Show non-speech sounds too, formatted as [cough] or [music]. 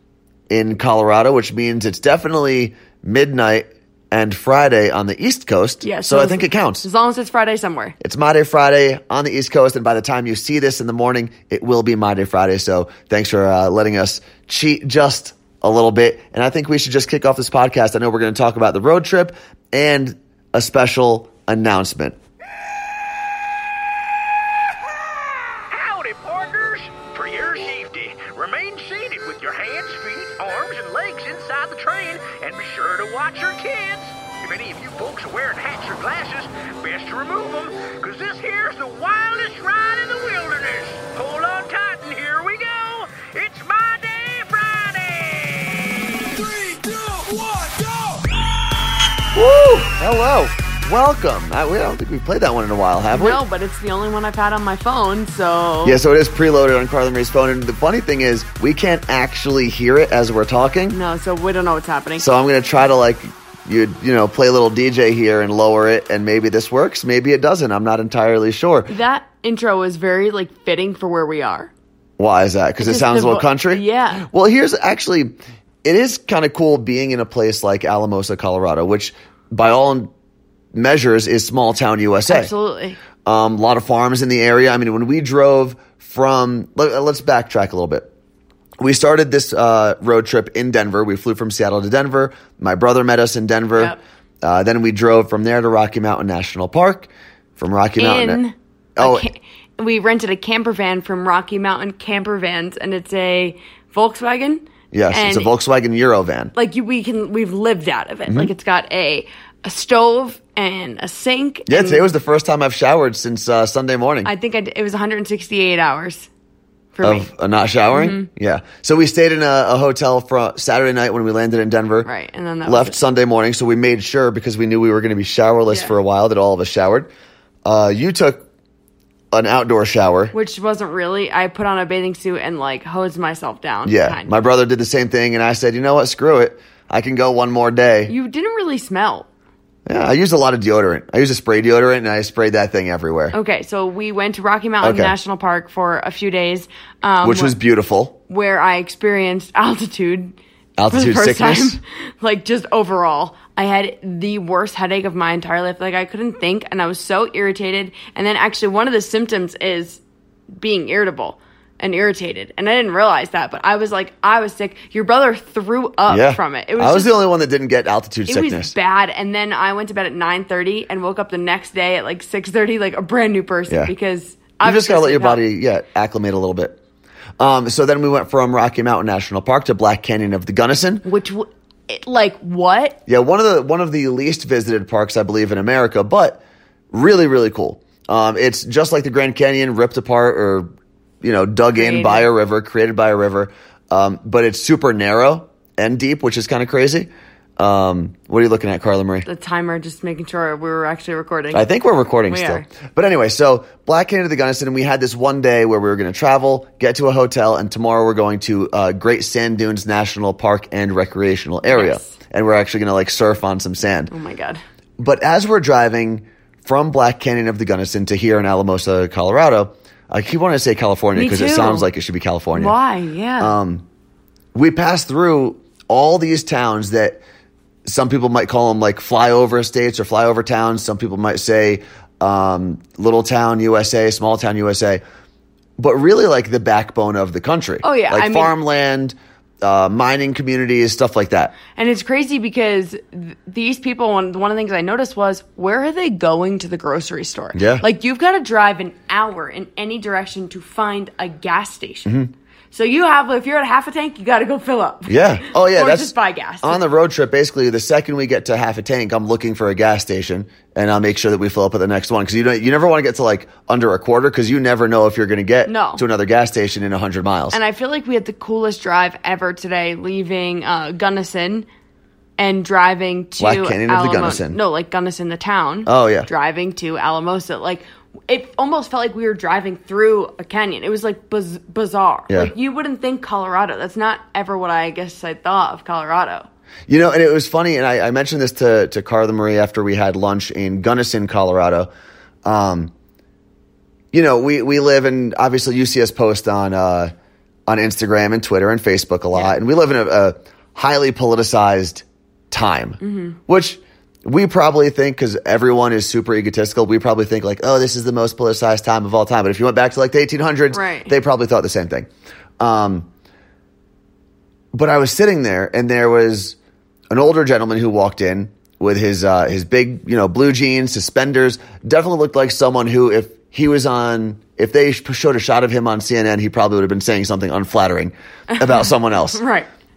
in Colorado, which means it's definitely midnight and Friday on the East Coast. Yeah, so, I as- think it counts. As long as it's Friday somewhere. It's My Day Friday on the East Coast. And by the time you see this in the morning, it will be My Day Friday. So thanks for uh, letting us cheat just a little bit. And I think we should just kick off this podcast. I know we're going to talk about the road trip and a special announcement. Howdy, partners! For your safety, remain seated with your hands, feet, arms, and legs inside the train, and be sure to watch your kids. If any of you folks are wearing hats or glasses, best to remove them, because this here's the wildest ride in the wilderness. Hold on tight, and here we go! It's my day Friday! Three, two, one, go! Woo! Hello. Welcome. I, we don't think we've played that one in a while, have we? No, but it's the only one I've had on my phone, so Yeah, so it is preloaded on Carla Marie's phone. And the funny thing is, we can't actually hear it as we're talking. no, so we don't know what's happening. So I'm gonna try to like you you know play a little DJ here and lower it, and maybe this works, maybe it doesn't. I'm not entirely sure. that intro is very like fitting for where we are. Why is that? Because it Because sounds a the little vo- country. yeah. Well, here's actually, it is kind of cool being in a place like Alamosa, Colorado, which by all measures is small town USA. Absolutely. Um, a lot of farms in the area. I mean, when we drove from, let, uh, let's backtrack a little bit. We started this uh, road trip in Denver. We flew from Seattle to Denver. My brother met us in Denver. Yep. Uh, then we drove from there to Rocky Mountain National Park. From Rocky Mountain, in oh, a ca- we rented a camper van from Rocky Mountain Camper Vans, and it's a Volkswagen. yes, it's a And, Volkswagen Eurovan. Like you, we can we've lived out of it. Mm-hmm. Like it's got a a stove and a sink. Yeah, and today was the first time I've showered since uh, Sunday morning I think I d it was 168 hours for me. of uh, not showering. Mm-hmm. Yeah, so we stayed in a, a hotel from Saturday night when we landed in Denver. Right, and then that was left it. Sunday morning, so we made sure because we knew we were going to be showerless Yeah. for a while that all of us showered. Uh, you took an outdoor shower. Which wasn't really. I put on a bathing suit and like hosed myself down. Yeah, kind my of. brother did the same thing, and I said, you know what, screw it, I can go one more day. you didn't really smell. yeah, I used a lot of deodorant. I used a spray deodorant, and I sprayed that thing everywhere, Okay, so we went to Rocky Mountain Okay. National Park for a few days, um, which was wh- beautiful. where I experienced [laughs] altitude. for the Altitude first sickness. [laughs] [laughs] time. Like just overall, I had the worst headache of my entire life. Like I couldn't think, and I was so irritated. And then actually, one of the symptoms is being irritable and irritated. And I didn't realize that, but I was like, I was sick. Your brother threw up Yeah, from it. It was I was just- the only one that didn't get altitude It sickness. was bad, and then I went to bed at nine thirty and woke up the next day at like six thirty, like a brand new person. Yeah. Because You just gotta let your sleep out. body, yeah, acclimate a little bit. Um, so then we went from Rocky Mountain National Park to Black Canyon of the Gunnison. which w- it, like what? Yeah, one of the one of the least visited parks, I believe, in America, but really, really cool. Um, it's just like the Grand Canyon, ripped apart or you know dug in Created. by a river, created by a river. Um, but it's super narrow and deep, which is kind of crazy. Um, what are you looking at, Carla Marie? The timer, just making sure we were actually recording. I think we're recording We still. are. But anyway, so Black Canyon to the Gunnison, and we had this one day where we were going to travel, get to a hotel, and tomorrow we're going to uh, Great Sand Dunes National Park and Recreational Area. Yes. And we're actually going to like surf on some sand. Oh my god. But as we're driving from Black Canyon of the Gunnison to here in Alamosa, Colorado, I keep wanting to say California Me because it too. sounds like it should be California Why? Um, Yeah. we passed through all these towns that some people might call them like flyover states or flyover towns. Some people might say um, little town USA, small town USA, but really like the backbone of the country. Oh, yeah. like I mean- farmland, uh, mining communities, stuff like that. and it's crazy because th- these people, one, one of the things I noticed was where are they going to the grocery store? Yeah. Mm-hmm. Like you've got to drive an hour in any direction to find a gas station. So you have, if you're at half a tank, you got to go fill up. Yeah. Oh yeah. [laughs] Or that's just buy gas. on the road trip. Basically, the second we get to half a tank, I'm looking for a gas station, and I'll make sure that we fill up at the next one because you don't, you never want to get to like under a quarter because you never know if you're going to get No. to another gas station in hundred miles. And I feel like we had the coolest drive ever today, leaving uh, Gunnison and driving to Black Canyon of the Alamo- Gunnison. No, like Gunnison, the town. Oh, yeah. driving to Alamosa. Like it almost felt like we were driving through a canyon. It was like biz- bizarre. Yeah. Like you wouldn't think Colorado. That's not ever what I guess I thought of Colorado. You know, and it was funny, and I, I mentioned this to, to Carla Marie after we had lunch in Gunnison, Colorado. Um, you know, we, we live in obviously UCS post on uh, on Instagram and Twitter and Facebook a lot, Yeah. and we live in a, a highly politicized time, Mm-hmm. which we probably think because everyone is super egotistical. We probably think like, oh, this is the most politicized time of all time. But if you went back to like the 1800s, Right. they probably thought the same thing. Um, but I was sitting there, and there was an older gentleman who walked in with his uh, his big, you know, blue jeans, suspenders. Definitely looked like someone who, if he was on, if they sh- showed a shot of him on CNN, he probably would have been saying something unflattering about someone else. Right.